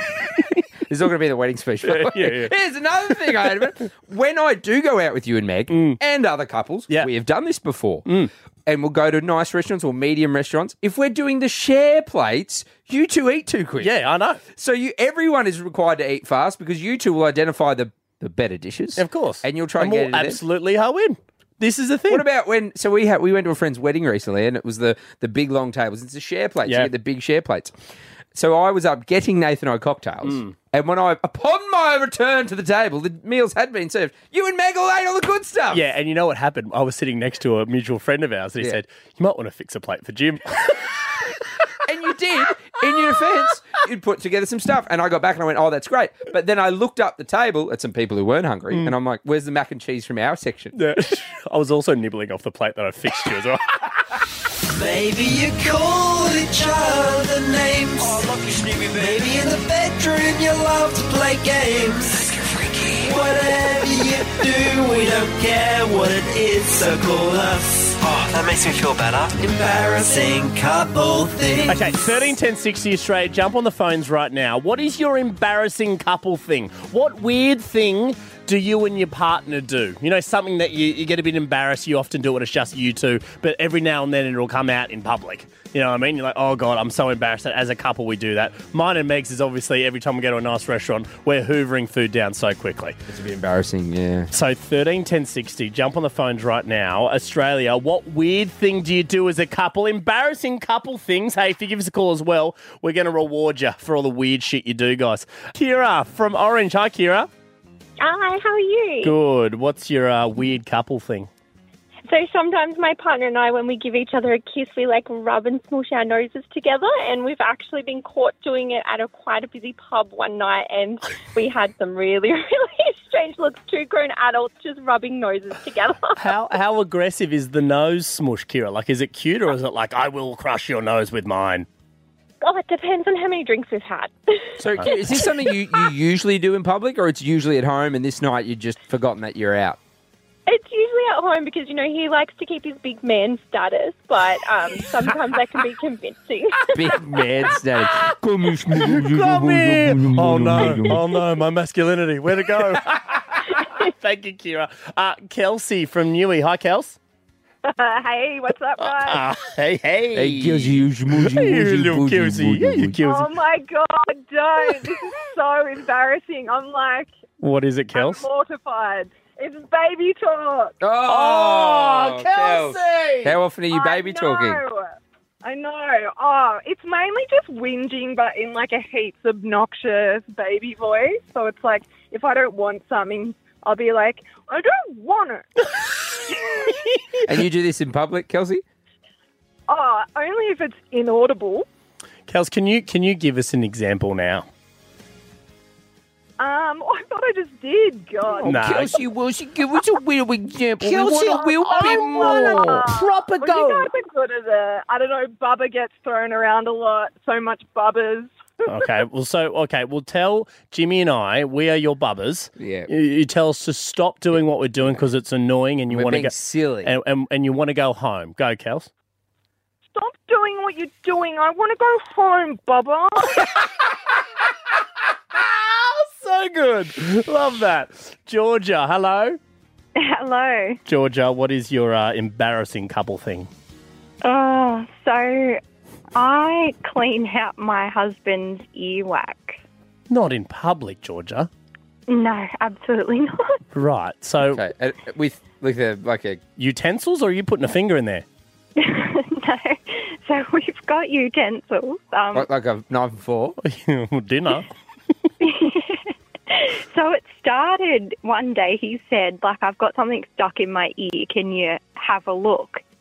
This is not going to be the wedding speech. by the yeah, way. yeah. Here's another thing I hate about it. When I do go out with you and Meg and other couples, Mm. Yeah. Mm. we have done this before. And we'll go to nice restaurants or medium restaurants. If we're doing the share plates, you two eat too quick. yeah, I know. So you, everyone is required to eat fast because you two will identify the, the better dishes, Of course. and you'll try and, we'll get it. Absolutely. absolutely how in. This is the thing. What about when? So we had we went to a friend's wedding recently, and it was the the big long tables. It's the share plates. Yeah. You get the big share plates. So I was up getting Nathan and I cocktails, Hmm. and when I upon my return to the table, the meals had been served. You and Meg all ate all the good stuff. yeah, and you know what happened? I was sitting next to a mutual friend of ours, and he Yeah. said, "You might want to fix a plate for Jim." And you did, in your defense, you'd put together some stuff. And I got back and I went, oh, that's great. But then I looked up the table at some people who weren't hungry and I'm like, where's the mac and cheese from our section? Hmm. Yeah. I was also nibbling off the plate that I fixed you as well. Maybe you called each other names. Oh, lucky Maybe in the bedroom you love to play games. Whatever you do, we don't care what it is, so call us. Oh, that makes me feel better. Embarrassing couple things. Okay, 13 10 60 Australia, jump on the phones right now. What is your embarrassing couple thing? What weird thing do you and your partner do? You know, something that you, you get a bit embarrassed, you often do it, it's just you two, but every now and then it'll come out in public. You know what I mean? You're like, oh God, I'm so embarrassed that as a couple we do that. Mine and Meg's is obviously every time we go to a nice restaurant, we're hoovering food down so quickly. It's a bit embarrassing, yeah. So 13 10 60, jump on the phones right now. Australia, what weird thing do you do as a couple? Embarrassing couple things. Hey, if you give us a call as well, we're going to reward you for all the weird shit you do, guys. Kira from Orange. Hi, Kira. Hi, how are you? Good. What's your uh, weird couple thing? So sometimes my partner and I, when we give each other a kiss, we like rub and smoosh our noses together, and we've actually been caught doing it at a quite a busy pub one night, and we had some really, really strange looks. Two grown adults just rubbing noses together. How, how aggressive is the nose smush, Kira? Like, is it cute or is it like, I will crush your nose with mine? oh, it depends on how many drinks we've had. So is this something you, you usually do in public or it's usually at home and this night you've just forgotten that you're out? It's usually at home because you know he likes to keep his big man status, but um, sometimes that can be convincing. Big man stage. Come here. Come here. Oh no! Oh no! My masculinity. Where to go? Thank you, Kira. Uh, Kelsey from Newey. Hi, Kels. hey, what's up, guys? Uh, hey, hey. Hey, Kelsey, you smoozy, Hey, woozy, little woozy, Kelsey. woozy, Yeah, you woozy. Kelsey. Oh Um, my god, don't! This is so embarrassing. I'm like What is it, I'm Kels? mortified. It's baby talk. Oh, Kels. How often are you I baby know. talking? I know. Oh, it's mainly just whinging, but in like a heaps obnoxious baby voice. So it's like if I don't want something, I'll be like, I don't want it. And you do this in public, Kelsey? oh, only if it's inaudible. Kels, can you can you give us an example now? Um, I thought I just did. God. No. Oh, Kelsey, well, she give us a real example. we Kelsey, want a real I bit wanna- more. Proper Well, you guys are good at it. I don't know. Bubba gets thrown around a lot. So much bubbers. okay. Well, so okay. Well, tell Jimmy and I we are your bubbers. Yeah. You, you tell us to stop doing what we're doing because it's annoying, and you We're want to being go silly. and, and and you want to go home. Go, Kels. Stop doing what you're doing. I want to go home, Bubba. So good. Love that. Georgia, hello. Hello. Georgia, what is your uh, embarrassing couple thing? Oh, so I clean out my husband's earwax. Not in public, Georgia. No, absolutely not. Right. So Okay, uh, with with a like a utensils, or are you putting a finger in there? no. So we've got utensils. Um, like, like a knife and fork. Dinner. So it started one day. He said, like, I've got something stuck in my ear. Can you have a look?